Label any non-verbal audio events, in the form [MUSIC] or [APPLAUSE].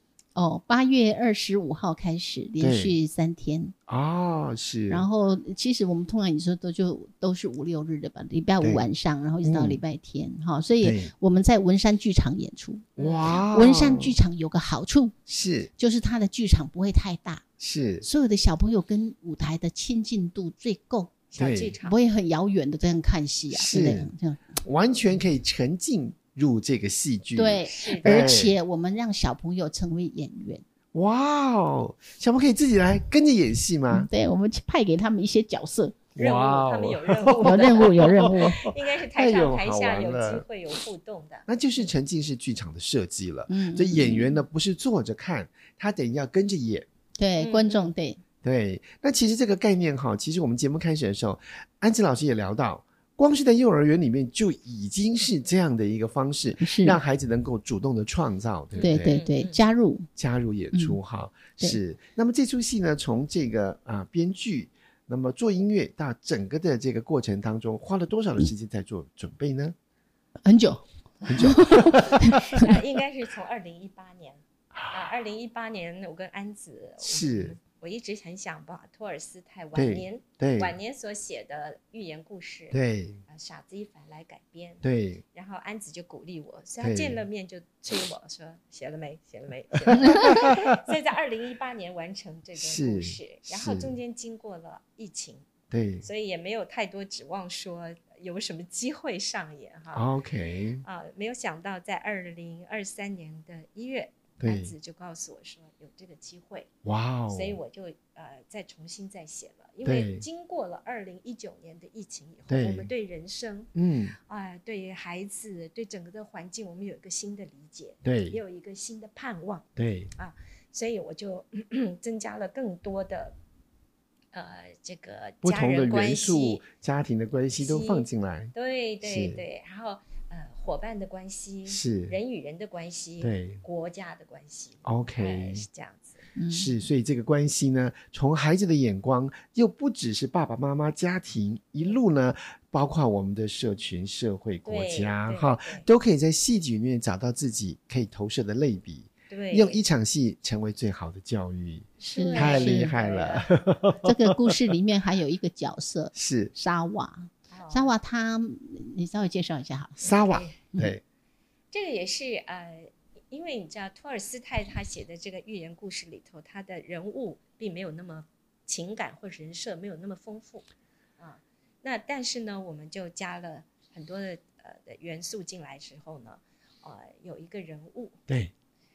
哦，八月二十五号开始，连对续三天。哦，是，然后，其实我们通常你说都就都是五六日的吧，礼拜对五晚上，然后一直到嗯礼拜天，哈、所以对哦我们在文山剧场演出。嗯哇，文山剧场有个好处，是哦就是它的剧场不会太大，是，所有的小朋友跟舞台的亲近度最够，小对剧场不，会很遥远的这样看戏啊，是对不对？这样完全可以沉浸入这个戏剧。，对，是哎的，而且我们让小朋友成为演员，哇哦，小朋友可以自己来跟着演戏嗯吗？对，我们派给他们一些角 [LAUGHS] 色，任务哇哦他们有任务， [LAUGHS] 有任务，有任务，应该是台哎呦上台下好玩有了机会有互动的。那就是沉浸式剧场的设计了。嗯，所以演嗯员呢，不是坐着看，他等于要跟着演。对嗯观众对，对，那其实这个概念哈，其实我们节目开始的时候，安吉老师也聊到，光是在幼儿园里面就已经是这样的一个方式，是，让孩子能够主动的创造，对不对对？对嗯对，嗯加入加入演出哈，对是。那么这出戏呢，从这个啊、编剧，那么做音乐到整个的这个过程当中，花了多少的时间在做准备呢？很久，啊，应该是从二零一八年啊，二零一八年我跟安子我是们我一直很想把托尔斯泰对晚年对晚年所写的寓言故事，对啊，傻子一凡来改编，对，然后安子就鼓励我，所以他对见了面就催我说写了没，写了没，写了没。所以在二零一八年完成这个是故事，然后是中间经过了疫情，对所以也没有太多指望说有什么机会上演哈。哦，OK，啊，没有想到在二零二三年的一月，对班，子就告诉我说有这个机会，哇哦，所以我就呃再重新再写了。因对为经过了二零一九年的疫情以后，对我们对人生嗯，啊、对孩子、对整个的环境，我们有一个新的理解，对也有一个新的盼望，对，所以我就 [CLEARS THROAT] 增加了更多的呃这个不家同的人关元系素，、家庭的关系都系放进来，对对是对，然后呃伙伴的关系是人与人的关系，对国家的关系哎，OK，是这样子，嗯，是，所以这个关系呢，从孩子的眼光，又不只是爸爸妈妈、家庭，一路呢，包括我们的社群、社会、国对家，对哈，对都可以在戏剧里面找到自己可以投射的类比，对，用一场戏成为最好的教育，是对太厉是害了， [LAUGHS] 这个故事里面还有一个角色是沙瓦，啊 [LAUGHS] 沙瓦他，你稍微介绍一下好了。萨瓦，嗯对，这个也是呃，因为你知道托尔斯泰他写的这个寓言故事里头，他的人物并没有那么情感或人设没有那么丰富啊。那但是呢，我们就加了很多的呃的元素进来之后呢，呃，有一个人物。对，